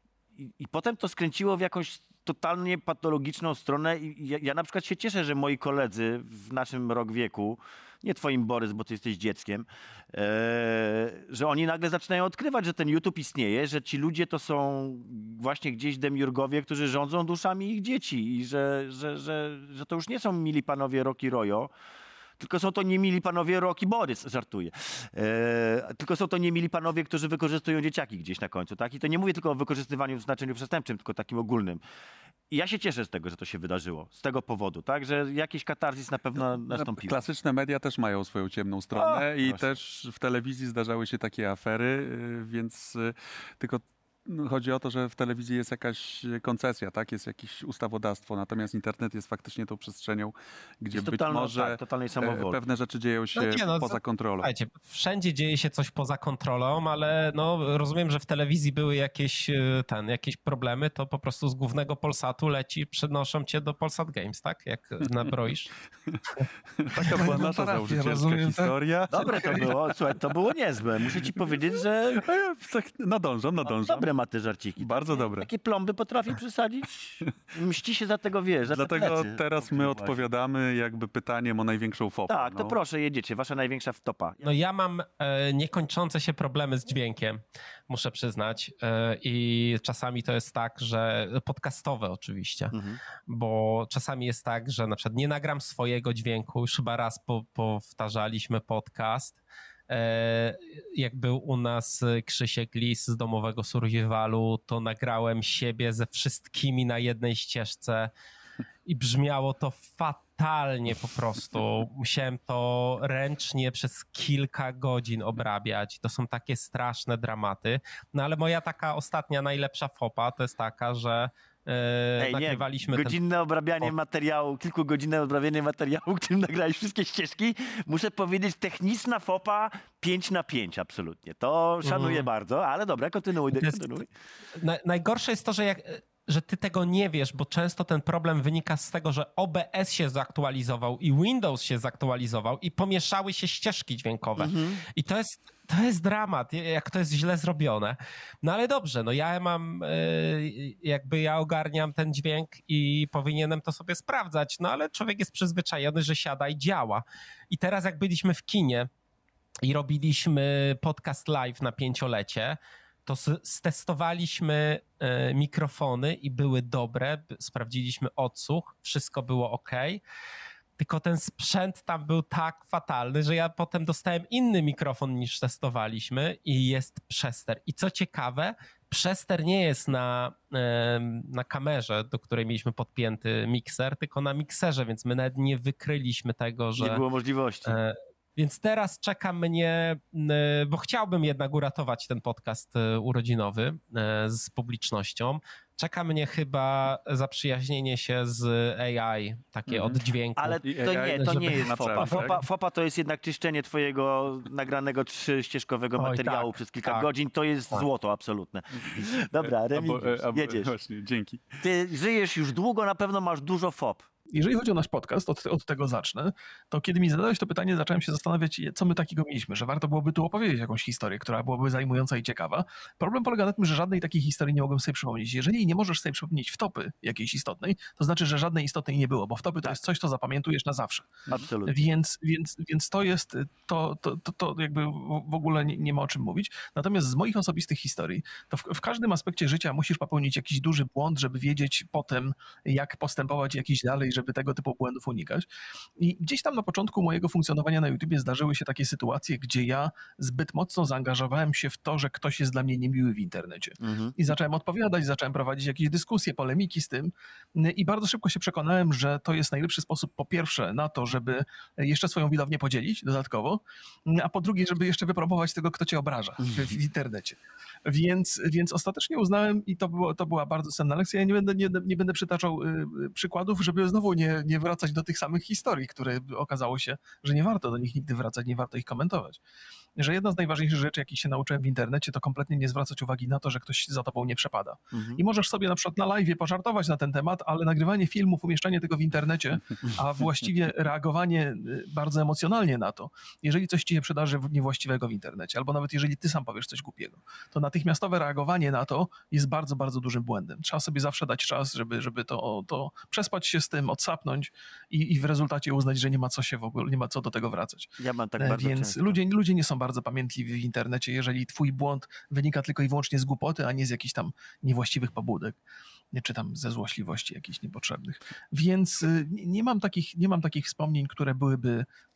i, potem to skręciło w jakąś totalnie patologiczną stronę i ja, ja na przykład się cieszę, że moi koledzy w naszym rok wieku, nie twoim Borys, bo ty jesteś dzieckiem, e, że oni nagle zaczynają odkrywać, że ten YouTube istnieje, że ci ludzie to są właśnie gdzieś demiurgowie, którzy rządzą duszami ich dzieci i że, że, że, że to już nie są mili panowie Rocky Royo, tylko są to niemili panowie Rocky Borys, żartuję. E, tylko są to niemili panowie, którzy wykorzystują dzieciaki gdzieś na końcu, tak? I to nie mówię tylko o wykorzystywaniu w znaczeniu przestępczym, tylko takim ogólnym. I ja się cieszę z tego, że to się wydarzyło, z tego powodu, tak? Że jakiś katarzis na pewno nastąpił. Klasyczne media też mają swoją ciemną stronę O, i proszę. też w telewizji zdarzały się takie afery, y, więc y, tylko no, chodzi o to, że w telewizji jest jakaś koncesja, tak? Jest jakieś ustawodawstwo, natomiast internet jest faktycznie tą przestrzenią, gdzie Jest być totalna, może tak, totalnej e, pewne rzeczy dzieją się nie, no, poza kontrolą. Słuchajcie, wszędzie dzieje się coś poza kontrolą, ale no, rozumiem, że w telewizji były jakieś, e, ten, jakieś problemy, to po prostu z głównego Polsatu leci, przenoszą cię do Polsat Games, tak? Jak nabroisz. Taka była No, nasza założycielska rozumiem, tak? historia. Dobre to było, słuchaj, to było niezłe. Muszę ci powiedzieć, że tak nadążam, nadążam. dobre ma te żarciki. Bardzo dobre. Takie plomby potrafi przesadzić. Mści się za tego, wiesz, za te Dlatego plecy. teraz my odpowiadamy jakby pytaniem o największą fopę. Tak, to no. proszę, jedziecie. Wasza największa wtopa. No ja mam e, niekończące się problemy z dźwiękiem, muszę przyznać. E, I czasami to jest tak, że podcastowe oczywiście, Mhm. bo czasami jest tak, że na przykład nie nagram swojego dźwięku, już chyba raz po, powtarzaliśmy podcast. E, Jak był u nas Krzysiek Lis z domowego survivalu, to nagrałem siebie ze wszystkimi na jednej ścieżce i brzmiało to fatalnie po prostu. Musiałem to ręcznie przez kilka godzin obrabiać. To są takie straszne dramaty. No ale moja taka ostatnia najlepsza fopa to jest taka, że e, Ej, nie, nagrywaliśmy ten godzinne obrabianie O. materiału, kilkugodzinne obrabianie materiału, którym nagrałeś wszystkie ścieżki, muszę powiedzieć, techniczna fopa 5 na 5 absolutnie. To szanuję Mhm. bardzo, ale dobra, kontynuuj, To jest- kontynuuj. Na, najgorsze jest to, że, jak, że ty tego nie wiesz, bo często ten problem wynika z tego, że OBS się zaktualizował i Windows się zaktualizował i pomieszały się ścieżki dźwiękowe. I to jest, to jest dramat, jak to jest źle zrobione. No ale dobrze, no ja mam, e, jakby ja ogarniam ten dźwięk i powinienem to sobie sprawdzać, no ale człowiek jest przyzwyczajony, że siada i działa. I teraz jak byliśmy w kinie i robiliśmy podcast live na pięciolecie, to stestowaliśmy e, mikrofony i były dobre, sprawdziliśmy odsłuch, wszystko było ok. Tylko ten sprzęt tam był tak fatalny, że ja potem dostałem inny mikrofon niż testowaliśmy i jest przester. I co ciekawe, przester nie jest na, na kamerze, do której mieliśmy podpięty mikser, tylko na mikserze, więc my nawet nie wykryliśmy tego, że. Nie było możliwości. E, Więc teraz czeka mnie, e, bo chciałbym jednak uratować ten podcast e, urodzinowy e, z publicznością. Czeka mnie chyba zaprzyjaźnienie się z AI, takie od dźwięku. Ale to AI nie, to nie jest fopa. fopa. tak? Fopa to jest jednak czyszczenie twojego nagranego trzyścieżkowego Oj, materiału tak, przez kilka tak. godzin. To jest Tak. złoto absolutne. Dobra, Remigiusz, albo- jedziesz. Właśnie, dzięki. Ty żyjesz już długo, na pewno masz dużo fop. Jeżeli chodzi o nasz podcast, od, od tego zacznę, to kiedy mi zadałeś to pytanie, zacząłem się zastanawiać, co my takiego mieliśmy, że warto byłoby tu opowiedzieć jakąś historię, która byłaby zajmująca i ciekawa. Problem polega na tym, że żadnej takiej historii nie mogłem sobie przypomnieć. Jeżeli nie możesz sobie przypomnieć wtopy jakiejś istotnej, to znaczy, że żadnej istotnej nie było, bo wtopy to jest coś, co zapamiętujesz na zawsze. Absolutnie. Więc, więc, więc to jest, to, to, to, to jakby w w ogóle nie, nie ma o czym mówić. Natomiast z moich osobistych historii, to w, w każdym aspekcie życia musisz popełnić jakiś duży błąd, żeby wiedzieć potem, jak postępować jakiś dalej, żeby tego typu błędów unikać. I gdzieś tam na początku mojego funkcjonowania na YouTubie zdarzyły się takie sytuacje, gdzie ja zbyt mocno zaangażowałem się w to, że ktoś jest dla mnie niemiły w internecie. Mhm. I zacząłem odpowiadać, zacząłem prowadzić jakieś dyskusje, polemiki z tym. I bardzo szybko się przekonałem, że to jest najlepszy sposób, po pierwsze, na to, żeby jeszcze swoją widownię podzielić dodatkowo, a po drugie, żeby jeszcze wypromować tego, kto cię obraża w, w internecie. Więc, więc ostatecznie uznałem, i to, było, to była bardzo cenna lekcja, ja nie będę, nie, nie będę przytaczał y, y, przykładów, żeby znowu nie, nie wracać do tych samych historii, które okazało się, że nie warto do nich nigdy wracać, nie warto ich komentować że jedna z najważniejszych rzeczy, jakich się nauczyłem w internecie, to kompletnie nie zwracać uwagi na to, że ktoś za tobą nie przepada. Mhm. I możesz sobie na przykład na live pożartować na ten temat, ale nagrywanie filmów, umieszczanie tego w internecie, a właściwie reagowanie y, bardzo emocjonalnie na to, jeżeli coś ci się przydarzy niewłaściwego w internecie, albo nawet jeżeli ty sam powiesz coś głupiego, to natychmiastowe reagowanie na to jest bardzo, bardzo dużym błędem. Trzeba sobie zawsze dać czas, żeby, żeby to, to przespać się z tym, odsapnąć i, i w rezultacie uznać, że nie ma co się w ogóle, nie ma co do tego wracać. Ja mam tak E, bardzo Więc często. ludzie, ludzie nie są bardzo pamiętliwi w internecie, jeżeli twój błąd wynika tylko i wyłącznie z głupoty, a nie z jakichś tam niewłaściwych pobudek, czy tam ze złośliwości jakichś niepotrzebnych. Więc y, nie mam takich, nie mam takich wspomnień, które byłyby